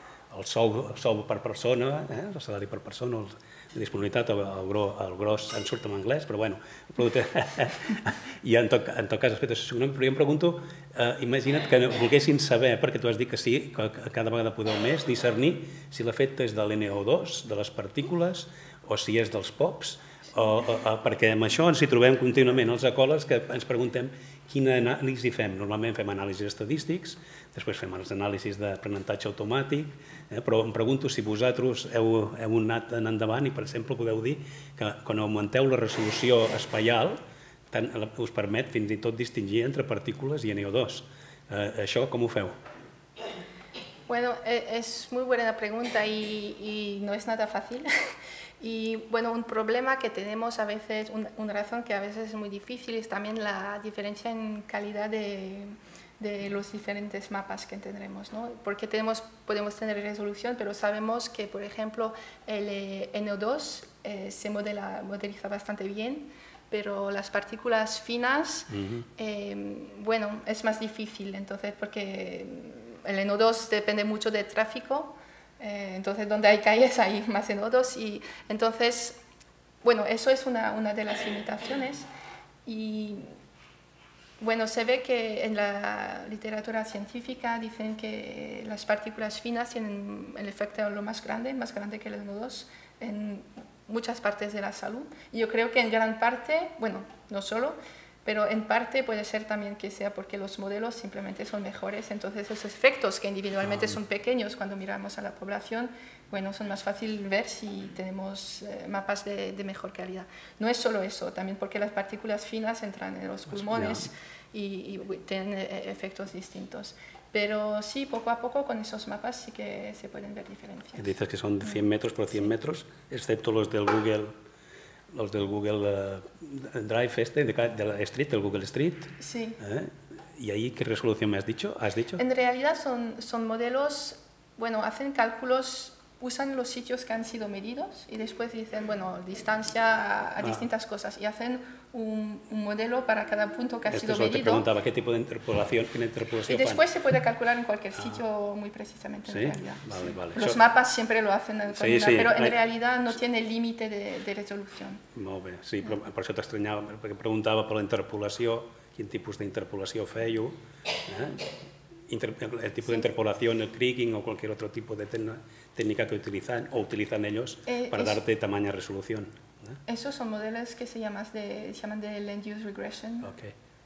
el, sou, el sou per persona, eh? el salari per persona, el, la disponibilitat, gros, el gros en surt en anglès, però bueno, el producte... i en tot, en tot cas aspecte socioeconòmic, però jo em pregunto, eh, imagina't que volguessin saber, perquè tu has dit que sí, que cada vegada podeu més, discernir si l'efecte és de l'NO2, de les partícules, o si és dels pops, o, o, o, perquè amb això ens hi trobem contínuament els ecòlegs que ens preguntem quina anàlisi fem. Normalment fem anàlisis estadístics, després fem els anàlisis d'aprenentatge automàtic, eh, però em pregunto si vosaltres heu, heu anat en endavant i, per exemple, podeu dir que quan augmenteu la resolució espaial tant, us permet fins i tot distingir entre partícules i NO2. Eh, això com ho feu? Bueno, es muy buena pregunta y, y no es nada fácil. Y bueno, un problema que tenemos a veces, una razón que a veces es muy difícil es también la diferencia en calidad de, de los diferentes mapas que tendremos, ¿no? Porque tenemos, podemos tener resolución, pero sabemos que, por ejemplo, el eh, NO2 eh, se modela, modeliza bastante bien, pero las partículas finas, eh, bueno, es más difícil, entonces, porque el NO2 depende mucho del tráfico, eh, entonces, donde hay calles hay más nodos y entonces, bueno, eso es una, una, de las limitaciones y bueno, se ve que en la literatura científica dicen que las partículas finas tienen el efecto lo más grande, más grande que el nodos en muchas partes de la salud. Y yo creo que en gran parte, bueno, no solo, pero en parte puede ser también que sea porque los modelos simplemente son mejores, entonces esos efectos que individualmente ah. son pequeños cuando miramos a la población, bueno, son más fácil ver si tenemos eh, mapas de, de, mejor calidad. No es solo eso, también porque las partículas finas entran en los pulmones y, y, tienen eh, efectos distintos. Pero sí, poco a poco con esos mapas sí que se pueden ver diferencias. Dices que son de 100 metros por 100 metros, excepto los del Google los del Google uh, Drive este, de, de, la Street, del Google Street. Sí. ¿Eh? ¿Y ahí qué resolución me has dicho? ¿Has dicho? En realidad son, son modelos, bueno, hacen cálculos usan los sitios que han sido medidos y después dicen, bueno, distancia a, a ah. distintas cosas y hacen un, un, modelo para cada punto que ha sido medido. te preguntaba qué tipo de interpolación, qué interpolación Y después se puede calcular en cualquier ah. sitio muy precisamente ¿Sí? en realidad. Vale, vale. Los Eso... mapas siempre lo hacen en sí, sí. pero en Hay... realidad no tiene límite de, de resolución. Molt bé, sí, però per això t'estranyava, perquè preguntava per la interpolació, quin tipus d'interpolació fèieu, eh? Inter, el tipo de interpolación, el kriging o cualquier otro tipo de técnica que utilizan o utilizan ellos eh, para es, darte tamaña resolución. ¿eh? Esos son modelos que se llaman de, se llaman de Land Use Regression. Okay.